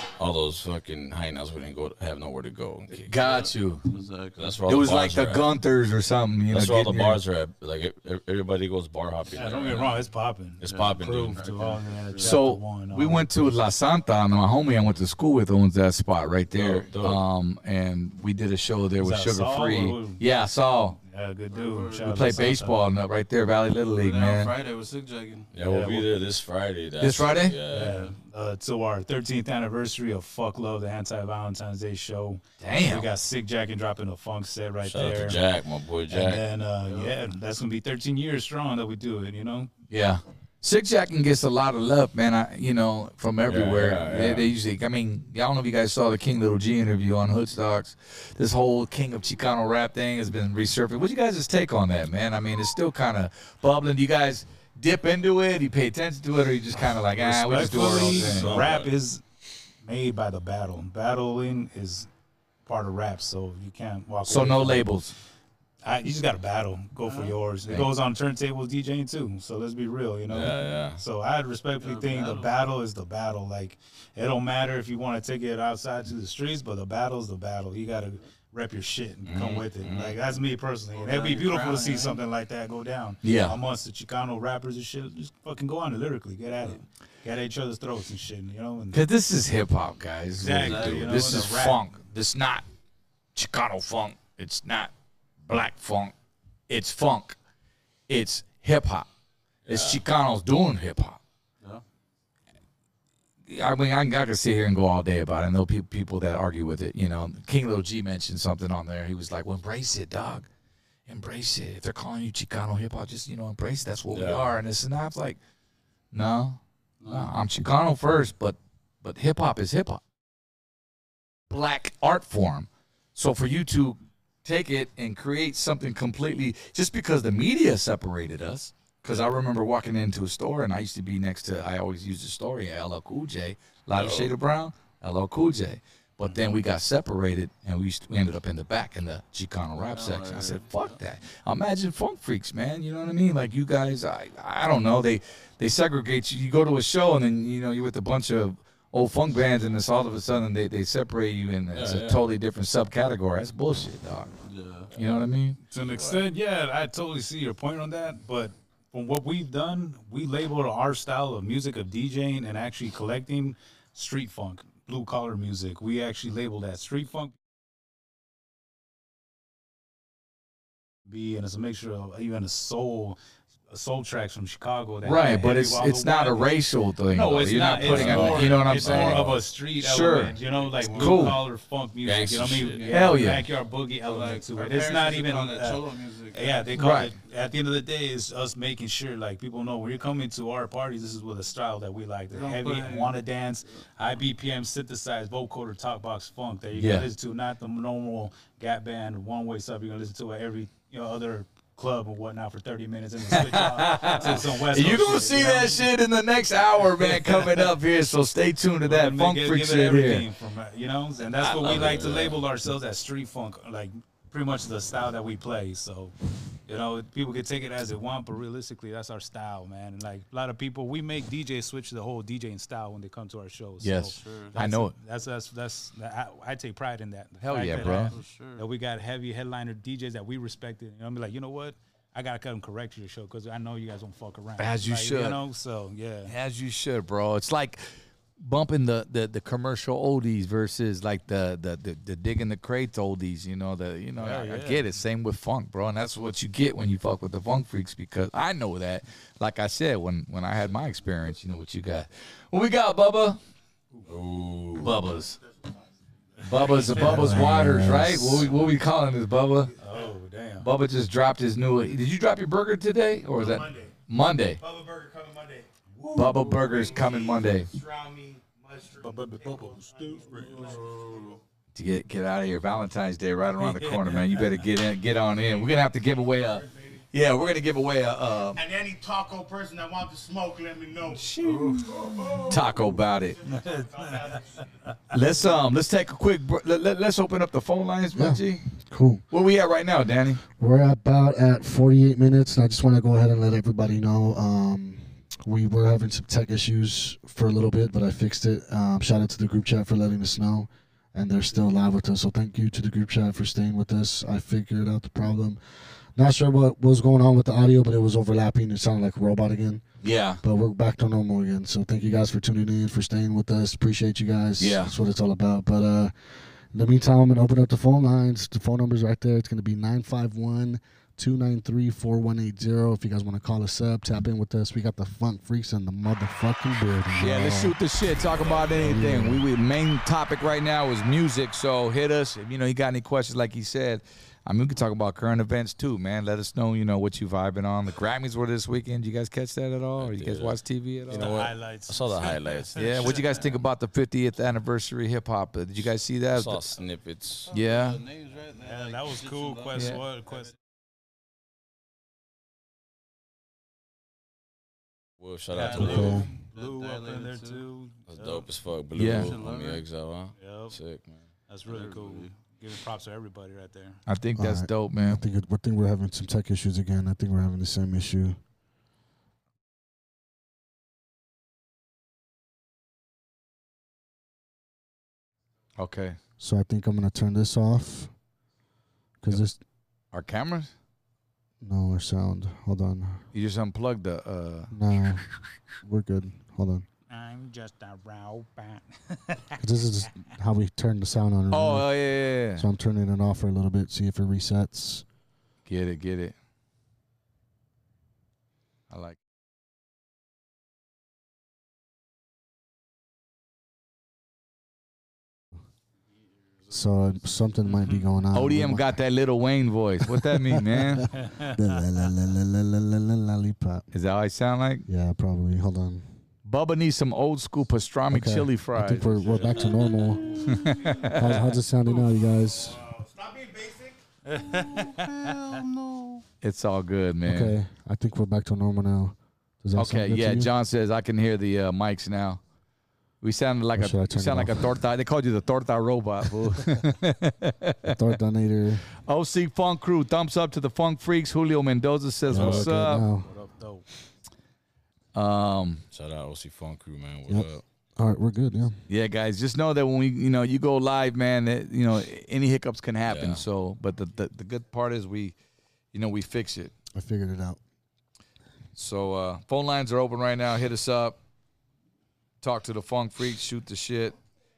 all those fucking hyenas wouldn't go have nowhere to go. Got you. uh, That's where all It the was like bars the are at. Gunthers or something. You That's know, where all the getting your- bars are at. Like e- everybody goes bar hopping. yeah, there, don't get me man. wrong. It's popping. It's popping, dude. Proof to all that. So chapter one, uh, all we that. went to La Santa, and my homie I went to school with owns that spot right there. Dope, dope. Um, and we did a show there with that Sugar Saul or Free. who? Yeah, Saul. Yeah, good dude. Shout We out play to Santa. baseball in the- right there, Valley Little League, on man. Friday with Sick Dragon. Yeah, we'll Yeah, be we'll- there this Friday. That's, Friday? Yeah. Yeah, uh, to our 13th anniversary of Fuck Love, the anti Valentine's Day show. Damn. We got Sick Jack and dropping a funk set right Shout out there. to Jack, my boy Jack. And then, uh, yeah, that's going to be 13 years strong that we do it, you know? Yeah. Six Jacking gets a lot of love, man. I, you know, from everywhere. yeah, They, yeah. they usually, I mean, I don't know if you guys saw the King Little G interview on Hoodstocks. This whole King of Chicano rap thing has been resurfaced. What's you guys' take on that, man? I mean, it's still kind of bubbling. Do you guys dip into it? Do you pay attention to it, or you just kind of like, ah, we just do our own Respectfully, thing? thing. rap is made by the battle. Battling is part of rap, so you can't walk So away no from it. labels. I, you just got to battle. Go for yours. It goes on turntables DJing too, so let's be real, you know? yeah, yeah. So I respectfully Yeah, think the battle. battle is the battle. Like it don't matter if you want to take it outside to the streets, but the battle's the battle. You gotta rep your shit and Mm-hmm. come with it. Like that's me personally. And it'd be down your beautiful to crown, see yeah. something like that go down. Yeah. Amongst the Chicano rappers and shit, just fucking go on it lyrically. Get at it. Get at each other's throats and shit. You know. And, Cause this is hip hop, guys. This is what we Exactly, do. you know, this the is rap. funk. This not Chicano funk. It's not black funk. It's funk. It's hip hop. It's Chicanos doing hip hop. I mean, I, I could sit here and go all day about it. I know pe- people that argue with it. You know, King Lil G mentioned something on there. He was like, "Well, embrace it, dog. Embrace it. If they're calling you Chicano hip hop, just you know, embrace. it. That's what we Yeah. are." And it's not like, no, no, I'm Chicano first, but but hip hop is hip hop, black art form. So for you to take it and create something completely, just because the media separated us. Because I remember walking into a store and I used to be next to, I always use the story, LL Cool J, a lot of shade of brown, LL Cool J. But then we got separated and we, used, we ended up in the back in the Chicano rap section. I said, fuck that. Imagine funk freaks, man. You know what I mean? Like you guys, I, I don't know. They, they segregate you. You go to a show and then, you know, you're with a bunch of old funk bands and it's all of a sudden they, they separate you and it's a totally different subcategory. That's bullshit, dog. Yeah. You know what I mean? to an extent, yeah, I totally see your point on that. But from what we've done, we labeled our style of music of DJing and actually collecting street funk, blue collar music. We actually label that street funk. Be and it's a mixture of even a soul, soul tracks from Chicago. That Right, had but heavy it's Walla it's not a Walla. racial thing. No, though. it's You're not. not, putting it's a- more, you know what I'm it's saying? more of a street Sure. element, you know, like cool. blue collar funk music. you know what I Gangsta mean? shit. Hell yeah. Backyard boogie element Like, to my it. It's parents not used to even. call that uh, cholo music. yeah, they call Right. it. At the end of the day, it's us making sure like people know when you're coming to our parties. This is with a style that we like: the Don't heavy, play- want to dance, high BPM, synthesized vocoder, top box funk that you're Yeah. gonna listen to, not the normal gap band, one way stuff you're gonna listen to at every you know, other club or whatnot for 30 minutes and then switch off to some West You're Coast gonna shit, see you know? that shit in the next hour, man, coming up here. So stay tuned to that Give- funk give freak it shit everything here. From, uh, you know, and that's I what we love like it, to yeah. label ourselves as street funk, like pretty much the style that we play. So, you know, people can take it as they want, but realistically, that's our style, man. And like a lot of people, we make DJs switch the whole DJing style when they come to our shows. Yes. so Sure. I that's- know it. That's that's that's I, I take pride in that. The Hell fact yeah, that bro. I- For sure. That we got heavy headliner DJs that we respected. And I'm like, you know what? I gotta come correct your show because I know you guys don't fuck around. As you Like, should. You know, so yeah. As you should, bro. It's like bumping the the, the commercial oldies versus like the the, the the digging the crates oldies. You know the you know I, I yeah. get it. Same with funk, bro, and that's what you get when you fuck with the funk freaks because I know that. Like I said, when when I had my experience, you know what you got. What we got, Bubba? Bubba's. Bubba's the Bubba's Waters, right? What we, what we calling this, Bubba? Oh damn. Bubba just dropped his new. Did you drop your burger today, or was that Monday. Monday? Bubba Burger coming Monday. Bubba Burger's coming Monday. Drown me, mushroom. To get get out of here, Valentine's Day right around the corner, man. You better get in, get on in. We're gonna have to give away a. Yeah, we're gonna give away a, uh And any taco person that wants to smoke, let me know. taco about it. Let's um let's take a quick. Br- let, let, us open up the phone lines, Munchie. Cool. Where we at right now, Danny? We're about at 48 minutes, and I just want to go ahead and let everybody know um, we were having some tech issues for a little bit, but I fixed it. Um, shout out to the group chat for letting us know, and they're still live with us. So thank you to the group chat for staying with us. I figured out the problem. Not sure what was going on with the audio, but it was overlapping. It sounded like a robot again. Yeah. But we're back to normal again. So thank you guys for tuning in, for staying with us. Appreciate you guys. Yeah. That's what it's all about. But uh in the meantime, I'm gonna open up the phone lines. The phone number's right there. It's gonna be 951 293 4180. If you guys want to call us up, tap in with us. We got the funk freaks in the motherfucking building. Yeah, let's y'all. shoot the shit. Talk about anything. We, we main topic right now is music. So hit us if you know you got any questions. Like he said, I mean, we can talk about current events too, man. Let us know, you know, what you vibing on. The Grammys were this weekend. You guys catch that at all? Or you guys watch TV at all? know what? highlights. I saw the highlights. yeah. What you guys think about the 50th anniversary hip hop? Uh, Did you guys see I that? saw snippets. Yeah. The names right there, Yeah, like, that was shit cool. you love. Quest Yeah. what? Quest. Well, shout Yeah, out to Blue. Lil. Cool. Blue up in there That too. That's Yep. dope as fuck. Blue Yeah. yeah. on the exile, huh? Yep. Sick, man. That's really cool. Everybody. Giving props to everybody right there. I think that's Alright. dope, I man. think, it, I think we're having some tech issues again. I think we're having the same issue. Okay. So I think I'm gonna turn this off. Cause this Our cameras? no our sound. Hold on. You just unplugged the. Uh, No, we're good. Hold on. I'm just a robot. 'Cause This is how we turn the sound oh, on. remember? oh, yeah, yeah, yeah. So I'm turning it off for a little bit, see if it resets. Get it, get it. I like. So something might be going on. ODM got that little Wayne voice. What that mean, man? lollipop. Is that how I sound like? Yeah, probably. Hold on. Bubba needs some old school pastrami Okay. chili I fries. think we're, we're back to normal. how's, how's it sounding now, you guys? Stop being basic. It's all good, man. Okay, Okay, I think we're back to normal now. Does that sound good to yeah. you? John says I can hear the uh, mics now. We sounded like Or should I a you turn it sound like a off? torta. They called you the torta robot. Fool. Thought Donator. OC Funk Crew, thumbs up to the Funk Freaks. Julio Mendoza says, Oh, "What's good now. what up, though? up?" Um, Shout out OC Funk Crew, man. What Yep. up? All right, we're good. Yeah. Yeah, guys, just know that when we, you know, you go live, man, that, you know, any hiccups can happen. Yeah. So, but the, the the good part is we, you know, we fix it. I figured it out. So, uh, phone lines are open right now. Hit us up. Talk to the funk freaks. Shoot the shit.